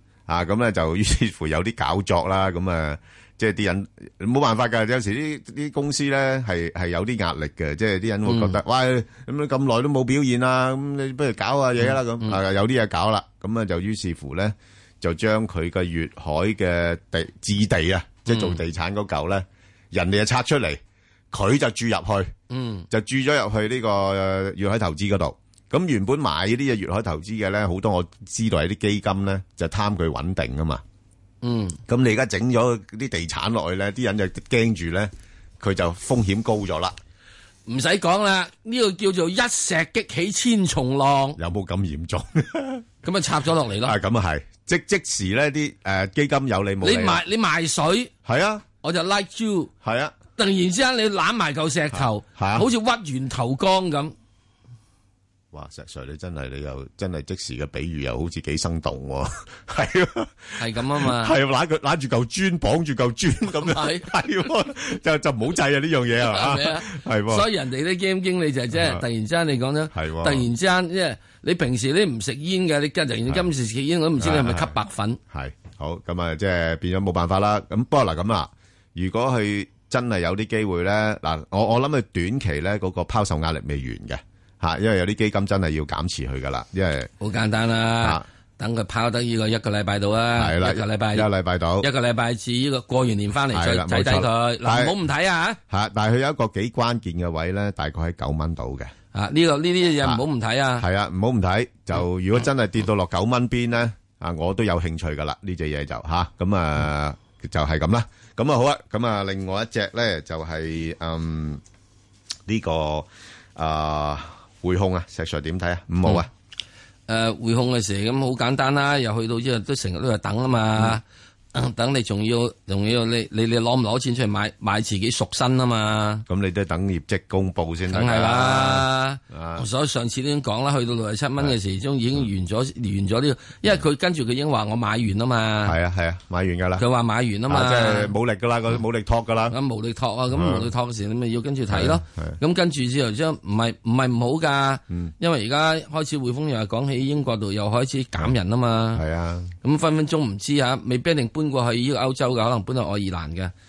啊，咁咧就於是乎有啲搞作啦，咁啊，即係啲人冇辦法㗎，有時啲啲公司咧係係有啲壓力嘅，即係啲人會覺得，喂，咁你咁耐都冇表現啦，咁你不如搞下嘢啦，咁、啊有啲嘢搞啦，咁啊就於是乎咧就將佢嘅粵海嘅地置地啊，即係做地產嗰嚿咧，人哋就拆出嚟，佢就注入去。嗯就注咗入去呢個呃粵海投資嗰度。咁原本買呢啲嘢粵海投資嘅咧，好多我知道係啲基金咧，就貪佢穩定啊嘛。嗯，咁你而家整咗啲地產落去咧，啲人就驚住咧，佢就風險高咗啦。嗯唔使講啦，呢個叫做一石激起千重浪。有冇咁嚴重？ 咁啊插咗落嚟嗯咯。啊，咁啊係，即即時咧啲誒基金有你冇你啦賣你賣水，係啊，我就 like you，係啊，突然之間你攬埋嚿石頭，係啊好似屈完頭江咁，哇！石 Sir，你真係你又真係即時嘅比喻又好似幾生動喎， 係啊，係咁啊 嘛。係啊，揦佢揦住嚿磚，綁住 嚿磚咁樣，係係喎，就就唔好制啊呢樣嘢係 係咪嘛啊，係喎，所以人哋啲 game 經理就係即係啊突然之間你講咗，係喎突然之間即係你平時你唔食煙嘅，你突然今時食煙，我都唔知你係咪吸白粉。系好咁啊，即係變咗冇辦法啦。咁不過嗱咁啦，如果佢真係有啲機會咧，嗱，我我諗佢短期咧嗰個拋售壓力未完嘅吓，因為有啲基金真係要減持佢噶啦，因為好簡單啦啊，等佢拋得呢個一個禮拜到啦，係啦一個禮拜一個禮拜到一個禮拜至呢個過完年翻嚟係啦冇錯再睇睇佢。但係嗱，唔好唔睇啊！吓，但係佢有一個幾關鍵嘅位咧，大概喺九蚊度嘅。啊，呢個呢啲嘢唔好唔睇啊！係啊，唔好唔睇。就如果真係跌到落九蚊邊咧，啊，我都有興趣噶啦。呢只嘢就吓咁啊，就係咁啦。咁啊好啊，咁啊另外一隻咧就係嗯呢個啊匯控啊，石 Sir 點睇啊？五號啊，誒匯控嘅時咁好簡單啦，又去到之後都成日都係等啊嘛。嗯 等你仲要仲要你你你攞唔攞錢出嚟買買自己贖身啊嘛？咁你都等業績公佈先得㗎梗係啦，所以上次都已經講啦，去到六十七蚊嘅時鐘嗯已經完咗完咗呢個，因為佢跟住佢已經話我買完啊嘛。係啊係啊，買完㗎啦。佢話買完啊嘛啊即係冇力㗎啦，個冇力托㗎啦。咁無力托啊，咁嗯無力托嘅時你咪要跟住睇咯係嗯啊。咁跟住之後，即係唔係唔係唔好噶，因為而家開始匯豐又係講起英國度又開始減人啊嘛。係啊，咁分分鐘唔知啊，未必一定搬過去呢個歐洲嘅，可能搬去愛爾蘭嘅。